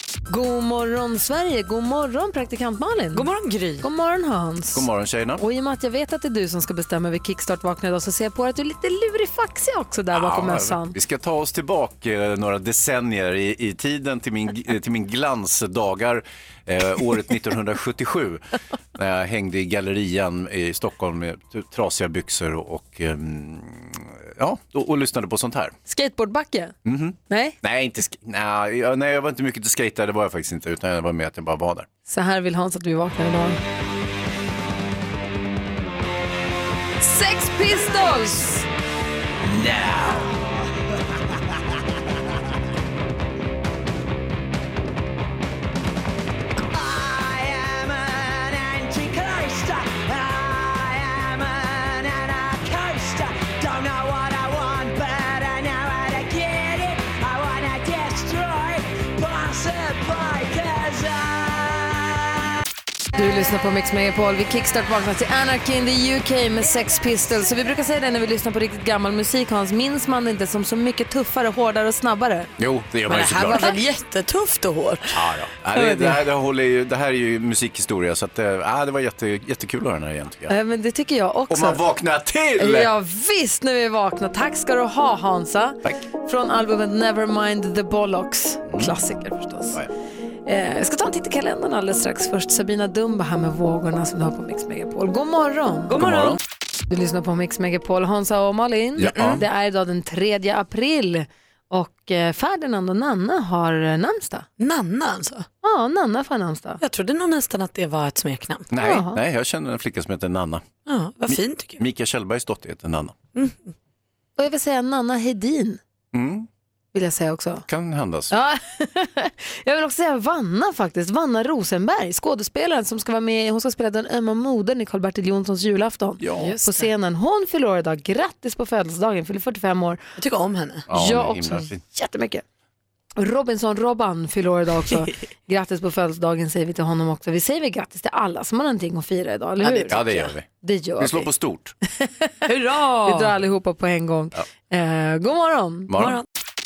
God morgon Sverige, god morgon praktikant Malin. God morgon Gry. God morgon Hans. God morgon tjejerna. Och i och med att jag vet att det är du som ska bestämma över Kickstart vakna idag så ser jag på att du är lite lurifaxig också där bakom mössan. Vi ska ta oss tillbaka eh, några decennier i, i tiden till min, eh, till min glansdagar eh, året 1977 när jag hängde i gallerian i Stockholm med t- trasiga byxor och, ehm, ja, och, och lyssnade på sånt här. Mhm. Skateboardbacke? Nej, Nej, inte sk- nej, jag, nej, jag var inte mycket till skejtare, det var jag faktiskt inte, utan jag var med att jag bara var där. så här vill Hans att vi vaknar idag. Sex Pistols! Du lyssnar på Mix Megapol. Vi kickstart vaknar till Anarchy in the UK med Sex Pistols. Så vi brukar säga det när vi lyssnar på riktigt gammal musik, Hans. Minns man det inte som så mycket tuffare, hårdare och snabbare? Jo, det gör man ju Det här var såklart. väl jättetufft och hårt? Ja, ja. Nej, det, det, här, det, håller ju, det här är ju musikhistoria, så att, eh, ja, det var jätte, jättekul att höra den här igen tycker jag. Ja, Eh, men det tycker jag också. Och man vaknar till! Ja visst, nu är vi vakna. Tack ska du ha Hansa. Tack. Mm. Från albumet Nevermind the Bollocks. Klassiker förstås. Ja, ja. Eh, jag ska ta en titt i kalendern alldeles strax. Först Sabina Dumba här med Vågorna som du har på Mix Megapol. God morgon! God morgon. morgon. Du lyssnar på Mix Megapol, Hansa och Malin. Ja. Mm. Det är idag den 3 april och eh, Ferdinand och Nanna har eh, namnsdag. Nanna alltså. Ja, Nanna får namnsdag. Jag trodde nog nästan att det var ett smeknamn. Nej, Jaha. nej, jag känner en flicka som heter Nanna. Ja, vad fint Mm. tycker jag. Mika Kjellbergs dotter heter Nanna. Och jag vill säga Nanna Hedin, Mm, alltså. vill jag säga också. kan händas. Ja. Jag vill också säga Vanna faktiskt, Vanna Rosenberg, skådespelaren som ska vara med, hon ska spela den ömma modern i Karl-Bertil Jonssons julafton Ja. Just på det. scenen. Hon fyller år idag, grattis på födelsedagen, fyller 45 år. Jag tycker om henne. Ja, jag hon är också, himla fin. jättemycket. Robinson-Robban fyller år idag också. grattis på födelsedagen säger vi till honom också. Vi säger väl grattis till alla som har någonting att fira idag, eller Ja, hur? det Ja, det gör vi. Det gör Vi vi. slår på stort. Vi drar Hurra! allihopa på en gång. Eh, god morgon! Morgon.